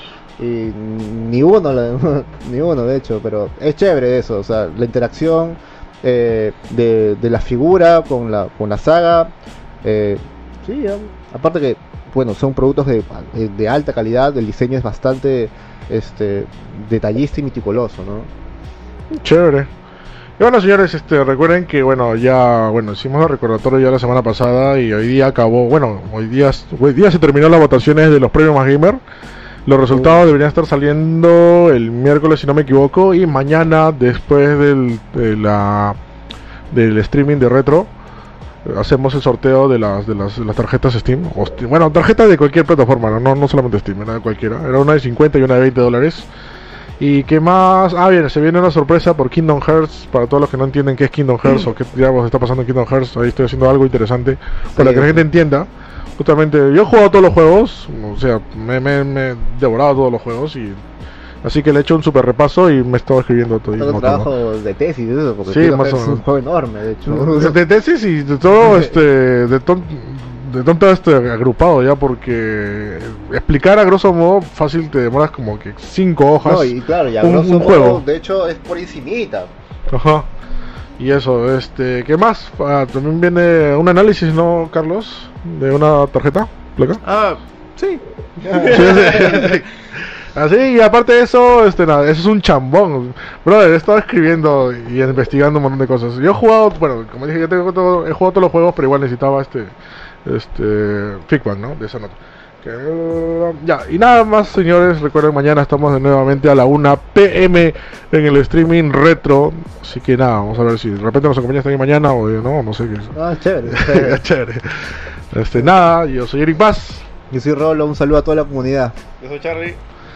y ni uno, ni uno, de hecho, pero es chévere eso, o sea, la interacción eh, de, de la figura con la, con la saga. eh, Sí, aparte que, bueno, son productos de, de alta calidad, el diseño es bastante este detallista y meticuloso, ¿no? Chévere. Y bueno, señores, este, recuerden que, bueno, ya, bueno, hicimos el recordatorio ya la semana pasada y hoy día acabó, bueno, hoy día, hoy día se terminó las votaciones de los premios más gamer. Los resultados deberían estar saliendo el miércoles, si no me equivoco, y mañana, después del, de la, del streaming de retro, hacemos el sorteo de las, de las, las tarjetas Steam. o Steam- Bueno, tarjetas de cualquier plataforma, ¿no? no, no solamente Steam, era de cualquiera. Era una de 50 y una de 20 dólares. ¿Y qué más? Ah, bien, se viene una sorpresa por Kingdom Hearts. Para todos los que no entienden qué es Kingdom Hearts o qué digamos está pasando en Kingdom Hearts, ahí estoy haciendo algo interesante para que la gente entienda. Justamente, yo he jugado todos los juegos, o sea, me, me- me he devorado todos los juegos y. Así que le he hecho un super repaso y me he estado escribiendo todo. y Todo notando. trabajo de tesis, eso, porque Sí, más o Hearts es un menos. juego enorme, de hecho. De tesis y de todo este de, ton- de tonto este agrupado ya porque explicar a grosso modo fácil te demoras como que cinco hojas. No, y claro, y a un- grosso un modo, juego. de hecho, es por encimita. Ajá. Y eso, este, ¿qué más? Ah, también viene un análisis, ¿no, Carlos? De una tarjeta, placa. Ah, sí. Sí, sí. Así, y aparte de eso, este, nada, eso es un chambón. Brother, he estado escribiendo y investigando un montón de cosas. Yo he jugado, bueno, como dije, yo tengo todo- he jugado todos los juegos, pero igual necesitaba este, este, feedback, ¿no? De esa nota. Que, ya, y nada más, señores, recuerden, mañana estamos de nuevamente a la 1 pm en el streaming retro. Así que nada, vamos a ver si de repente nos acompañas también mañana o no, no sé qué. Ah, chévere. chévere. Chévere. Este, nada, yo soy Eric Paz. Yo soy Rolo, un saludo a toda la comunidad. Yo soy Charlie.